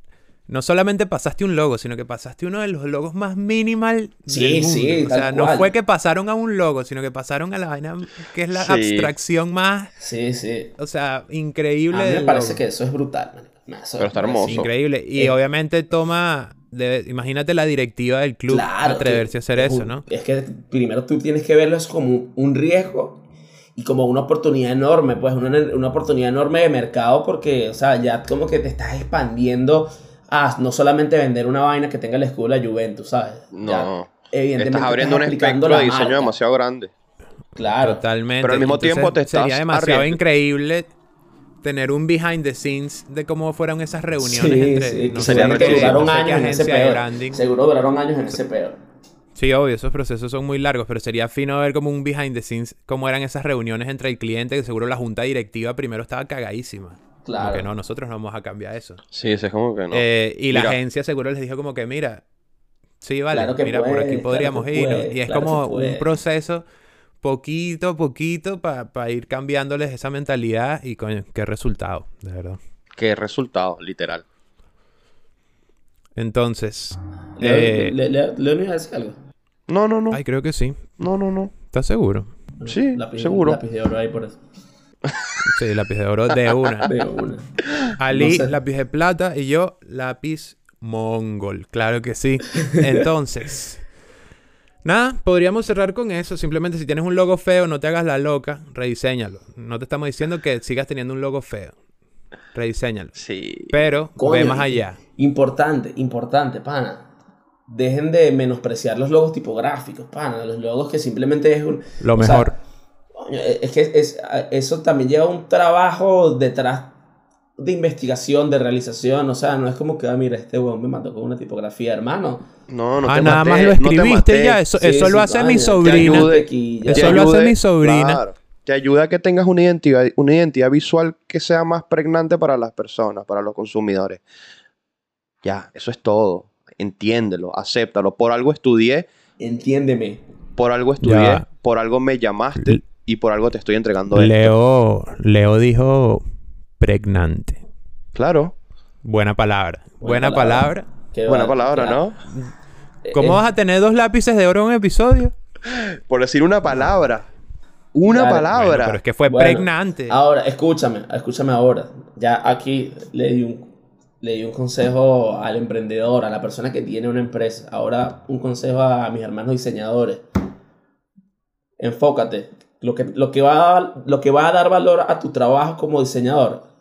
no solamente pasaste un logo, sino que pasaste uno de los logos más minimal Sí, del mundo. sí, O tal sea, no cual. fue que pasaron a un logo, sino que pasaron a la vaina que es la Sí. abstracción más, sí sí o sea, increíble. a mí me parece logo. que eso es brutal man. No, eso Pero está parece- hermoso. Increíble. Y Eh. obviamente toma, de- imagínate la directiva del club Claro, atreverse que- a hacer es eso, un- ¿no? Es que primero tú tienes que verlo como un riesgo y como una oportunidad enorme, pues una, una oportunidad enorme de mercado porque, o sea, ya como que te estás expandiendo a no solamente vender una vaina que tenga el escudo de la Juventus, ¿sabes? Ya, No. evidentemente Estás abriendo un espectro de diseño marca. demasiado grande. Claro. Totalmente. Pero al mismo Entonces, tiempo te estás Sería demasiado increíble tener un behind the scenes de cómo fueron esas reuniones Sí, entre sí, no sería que duraron no sé qué años en ese peor. Seguro duraron años en ese peor. Sí, obvio, esos procesos son muy largos, pero sería fino ver como un behind the scenes, cómo eran esas reuniones entre el cliente, que seguro la junta directiva primero estaba cagadísima. Claro. Como que no, nosotros no vamos a cambiar eso. Sí, ese es como que no. Eh, y la agencia seguro les dijo como que, mira, sí, vale, Claro mira, por aquí podríamos ir. Y es como un proceso poquito a poquito para ir cambiándoles esa mentalidad y coño, qué resultado, de verdad. Qué resultado, literal. Entonces, Leo, eh, Le- Le- Leo, ¿no iba a decir algo? No, no, no. ay, creo que sí. No, no, no. ¿Estás seguro? Sí, Lápiz- seguro. Lápiz de oro ahí por eso. Sí, lápiz de oro de una. De una. Ali, No sé. lápiz de plata y yo, lápiz mongol. Claro que sí. Entonces, nada, podríamos cerrar con eso. Simplemente si tienes un logo feo, no te hagas la loca, rediseñalo. No te estamos diciendo que sigas teniendo un logo feo. Rediseñalo. Sí. Pero Coño, ve más allá. Importante, importante, pana. Dejen de menospreciar los logos tipográficos, pana. Los logos que simplemente es un. Lo sea, mejor. Es que es, eso también lleva un trabajo detrás de investigación, de realización. O sea, no es como que, ah, mira, este weón me mató con una tipografía, hermano. No, no ah, te nada maté, más lo escribiste ya. Eso, Sí, eso sí, lo hace mi sobrina. ayude. Aquí, Te Eso lo hace mi sobrina. claro, te ayuda a que tengas una identidad, una identidad visual que sea más pregnante para las personas, para los consumidores. Ya, eso es todo. entiéndelo, acéptalo. Por algo estudié, Entiéndeme. por algo estudié, Ya. por algo me llamaste L- y por algo te estoy entregando esto. Leo, Leo dijo pregnante. Claro, Buena palabra. Buena, Buena palabra. palabra. Qué buena palabra, claro. ¿no? ¿Cómo Eh, vas a tener dos lápices de oro en un episodio? Por decir una palabra. Una Claro. palabra. Bueno, pero es que fue Bueno, pregnante. Ahora, escúchame, escúchame ahora. Ya aquí le di un, le di un consejo al emprendedor, a la persona que tiene una empresa. Ahora un consejo a mis hermanos diseñadores. Enfócate. Lo que, lo, que va a, lo que va a dar valor a tu trabajo como diseñador